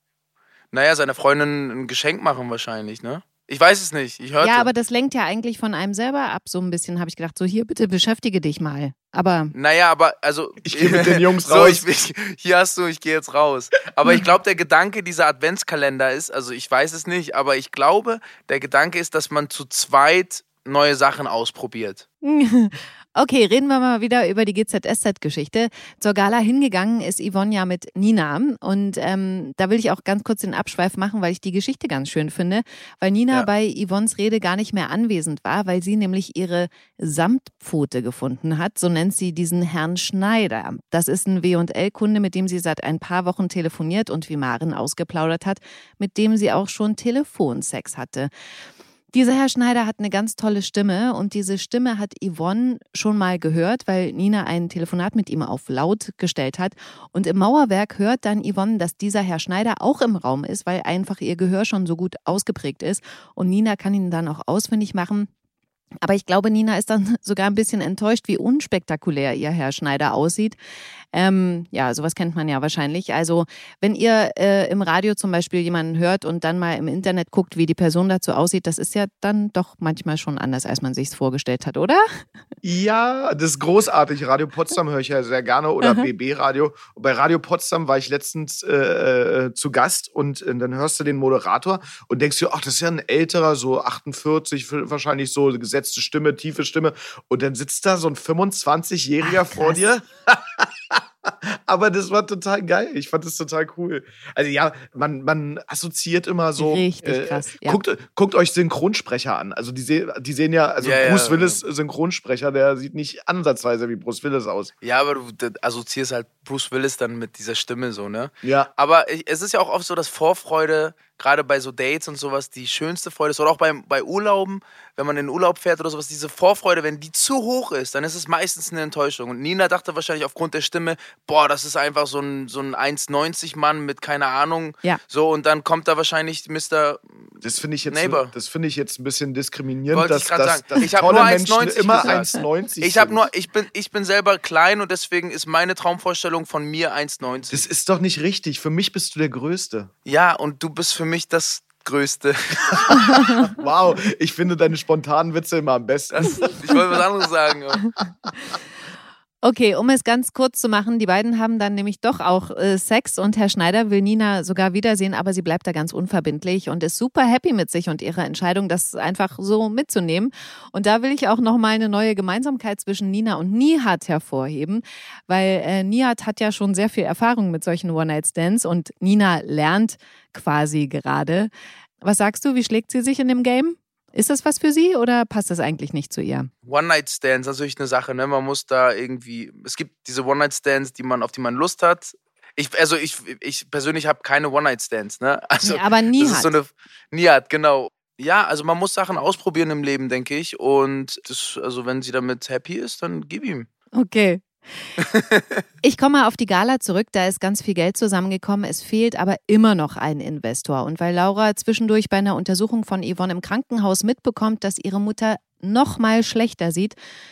Naja, seiner Freundin ein Geschenk machen wahrscheinlich, ne? Ich weiß es nicht. Ich hörte. Ja, aber das lenkt ja eigentlich von einem selber ab, so ein bisschen, habe ich gedacht. So, hier, bitte beschäftige dich mal. Aber. Naja, aber also. Ich gehe mit den Jungs so, raus. Ich, ich, hier hast du, ich gehe jetzt raus. Aber ich glaube, der Gedanke dieser Adventskalender ist, also ich weiß es nicht, aber ich glaube, der Gedanke ist, dass man zu zweit neue Sachen ausprobiert. Okay, reden wir mal wieder über die GZSZ-Geschichte. Zur Gala hingegangen ist Yvonne ja mit Nina. Und ähm, da will ich auch ganz kurz den Abschweif machen, weil ich die Geschichte ganz schön finde. Weil Nina Ja. bei Yvonnes Rede gar nicht mehr anwesend war, weil sie nämlich ihre Samtpfote gefunden hat. So nennt sie diesen Herrn Schneider. Das ist ein W&L-Kunde, mit dem sie seit ein paar Wochen telefoniert und wie Maren ausgeplaudert hat, mit dem sie auch schon Telefonsex hatte. Dieser Herr Schneider hat eine ganz tolle Stimme und diese Stimme hat Yvonne schon mal gehört, weil Nina ein Telefonat mit ihm auf laut gestellt hat. Und im Mauerwerk hört dann Yvonne, dass dieser Herr Schneider auch im Raum ist, weil einfach ihr Gehör schon so gut ausgeprägt ist. Und Nina kann ihn dann auch ausfindig machen. Aber ich glaube, Nina ist dann sogar ein bisschen enttäuscht, wie unspektakulär ihr Herr Schneider aussieht. Ähm, ja, sowas kennt man ja wahrscheinlich. Also, wenn ihr äh, im Radio zum Beispiel jemanden hört und dann mal im Internet guckt, wie die Person dazu aussieht, das ist ja dann doch manchmal schon anders, als man sich vorgestellt hat, oder? Ja, das ist großartig. Radio Potsdam höre ich ja sehr gerne oder Aha. BB Radio. Und bei Radio Potsdam war ich letztens äh, äh, zu Gast und äh, dann hörst du den Moderator und denkst dir, ach, das ist ja ein älterer, so 48, wahrscheinlich so gesetzte Stimme, tiefe Stimme. Und dann sitzt da so ein 25-Jähriger Ach, vor dir. Aber das war total geil. Ich fand das total cool. Also ja, man, man assoziiert immer so. Richtig krass, ja. Guckt, guckt euch Synchronsprecher an. Also die, se die sehen ja, also Ja, Bruce ja. Willis Synchronsprecher, der sieht nicht ansatzweise wie Bruce Willis aus. Ja, aber du assoziierst halt Bruce Willis dann mit dieser Stimme so, ne? Ja. Aber ich- es ist ja auch oft so, dass Vorfreude, gerade bei so Dates und sowas, die schönste Freude ist. Oder auch bei, bei Urlauben, wenn man in den Urlaub fährt oder sowas, diese Vorfreude, wenn die zu hoch ist, dann ist es meistens eine Enttäuschung. Und Nina dachte wahrscheinlich aufgrund der Stimme, boah, das ist einfach so ein, so ein 1,90-Mann mit keine Ahnung. Ja. So, und dann kommt da wahrscheinlich Mr. Das finde ich jetzt, Neighbor. das finde ich jetzt ein bisschen diskriminierend, Wollte dass, ich dass, sagen. dass Ich hab tolle nur Menschen 1,90 immer gesagt. 1,90 Ich habe sind. nur, ich bin, ich bin selber klein und deswegen ist meine Traumvorstellung von mir 1,90. Das ist doch nicht richtig. Für mich bist du der Größte. Ja, und du bist für mich das Größte. Wow, ich finde deine spontanen Witze immer am besten. Das, ich wollte was anderes sagen. Okay, um es ganz kurz zu machen, die beiden haben dann nämlich doch auch äh, Sex und Herr Schneider will Nina sogar wiedersehen, aber sie bleibt da ganz unverbindlich und ist super happy mit sich und ihrer Entscheidung, das einfach so mitzunehmen. Und da will ich auch nochmal eine neue Gemeinsamkeit zwischen Nina und Nihat hervorheben, weil äh, Nihat hat ja schon sehr viel Erfahrung mit solchen One-Night-Stands und Nina lernt quasi gerade. Was sagst du, wie schlägt sie sich in dem Game? Ist das was für sie oder passt das eigentlich nicht zu ihr? One-Night-Stands, das ist natürlich eine Sache, ne? Man muss da irgendwie. Es gibt diese One-Night-Stands, die man, auf die man Lust hat. Ich, also ich, ich persönlich habe keine One-Night-Stands, ne? Also Nee, aber das Nihat. ist so eine. Nihat, genau. Ja, also man muss Sachen ausprobieren im Leben, denke ich. Und das, also wenn sie damit happy ist, dann gib ihm. Okay. Ich komme auf die Gala zurück, da ist ganz viel Geld zusammengekommen. Es fehlt aber immer noch ein Investor. Und weil Laura zwischendurch bei einer Untersuchung von Yvonne im Krankenhaus mitbekommt, dass ihre Mutter noch mal schlechter sieht,